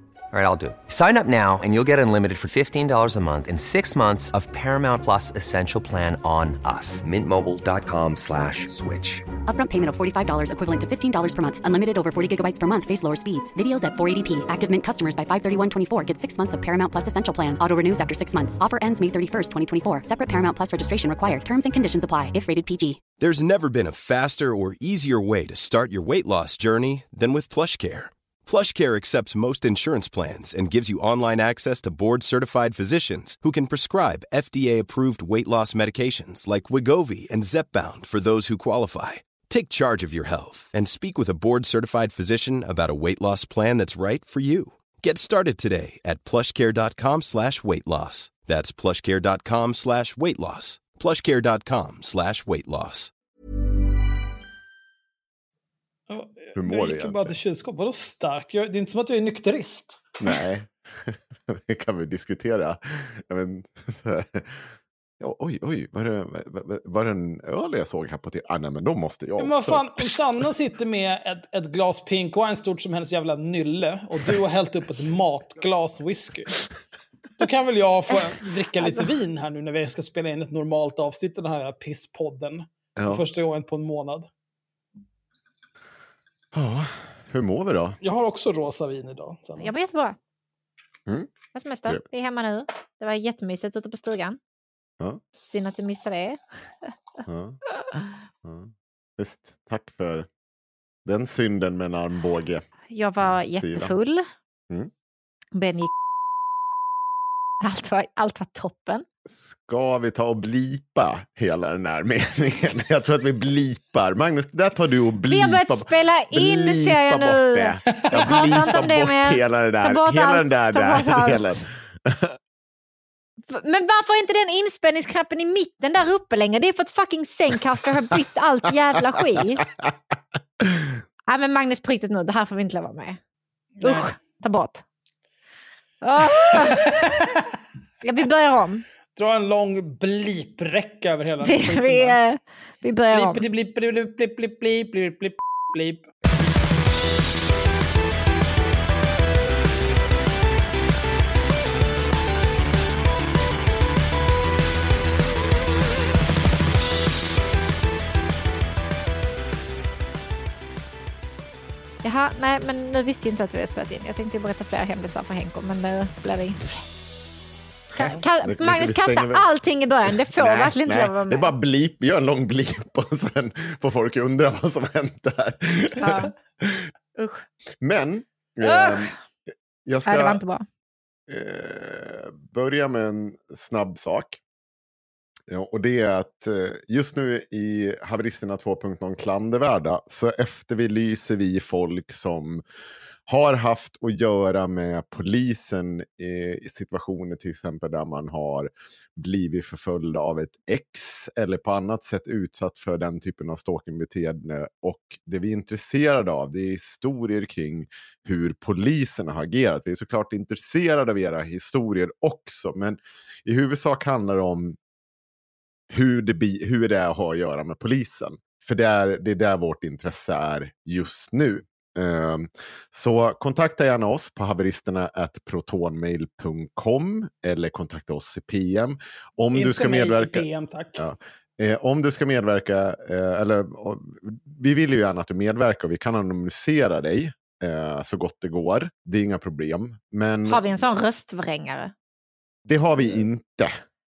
All right, I'll do it. Sign up now and you'll get unlimited for $15 a month in six months of Paramount Plus Essential Plan on us. Mintmobile.com slash switch. Upfront payment of $45 equivalent to $15 per month. Unlimited over 40 gigabytes per month. Face lower speeds. Videos at 480p. Active Mint customers by 531.24 get six months of Paramount Plus Essential Plan. Auto renews after six months. Offer ends May 31st, 2024. Separate Paramount Plus registration required. Terms and conditions apply if rated PG. There's never been a faster or easier way to start your weight loss journey than with PlushCare. PlushCare accepts most insurance plans and gives you online access to board-certified physicians who can prescribe FDA-approved weight loss medications like Wigovi and Zepbound for those who qualify. Take charge of your health and speak with a board-certified physician about a weight loss plan that's right for you. Get started today at plushcare.com slash weight loss. That's plushcare.com slash weight loss. plushcare.com slash weight loss. Mår jag gick bara till kylskåp. Vadå stark? Jag, det är inte som att jag är nykterist. Nej, det kan vi diskutera. Men, ja, oj, oj, var det, var, var det en öl jag såg här på till? Ah, nej, men då måste jag Men vad fan, Sanna sitter med ett, ett glas pink wine stort som hennes jävla nylle och du har hällt upp ett matglas whisky. Då kan väl jag få dricka lite Alltså- vin här nu när vi ska spela in ett normalt avsnitt av den här pisspodden. Ja. första gången på en månad. Ja, hur mår vi då? Jag har också rosa vin idag. Sanna. Jag mår jättebra. Mm. Jag semester. Vi är hemma nu. Det var jättemysigt ute på stugan. Ja. Synd att du missade det. Ja. Ja. Visst, tack för den synden med en armbåge. Jag var Sida. jättefull. Mm. Ben gick... Allt var, allt var toppen. Ska vi ta och blipa hela den här meningen? Jag tror att vi blipar. Magnus, där tar du och Vi blipar. har börjat spela in blipa ser jag nu. det. Jag pratar inte blipar om det bort mer. hela det där. bort Hela allt, den där, där delen. Men varför är inte den inspelningsknappen i mitten där uppe längre? Det är för att fucking Zencaster har bytt allt jävla skit. Nej men Magnus på riktigt nu, det här får vi inte lova med. Usch, ta bort. Ah. Ja, vi börjar om. Dra en lång blipräcka över hela Vi, eh, vi börjar om. Blip, blip, blip, blip, blip, blip, blip, blip, blip, blip. Jaha, nej men nu visste jag inte att vi hade spelat in. Jag tänkte berätta fler hemlisar för Henko, men nu blev det inte. Ka- ka- det- det- Magnus kastar väl- allting i början. Det får verkligen inte att vara det är med. bara blip. Gör en lång blip och sen får folk undra vad som hänt där. Ja. Usch. Men Usch. eh, jag ska Nej, det var inte bra. eh, börja med en snabb sak. Ja, och det är att eh, just nu i Haveristerna 2.0 klandervärda så efterlyser vi folk som har haft att göra med polisen i situationer till exempel där man har blivit förföljd av ett ex eller på annat sätt utsatt för den typen av stalkingbeteende. Och det vi är intresserade av det är historier kring hur polisen har agerat. Vi är såklart intresserade av era historier också, men i huvudsak handlar det om hur det, bi- hur det har att göra med polisen. För det är, det är där vårt intresse är just nu. Ehm, så kontakta gärna oss på haveristerna.protonmail.com eller kontakta oss i PM. Om Inte du ska medverka. PM, tack. Ja. Eh, om du ska medverka, eh, eller vi vill ju gärna att du medverkar och vi kan anonymisera dig eh, så gott det går. Det är inga problem. Men Har vi en sån röstvrängare? det har vi inte.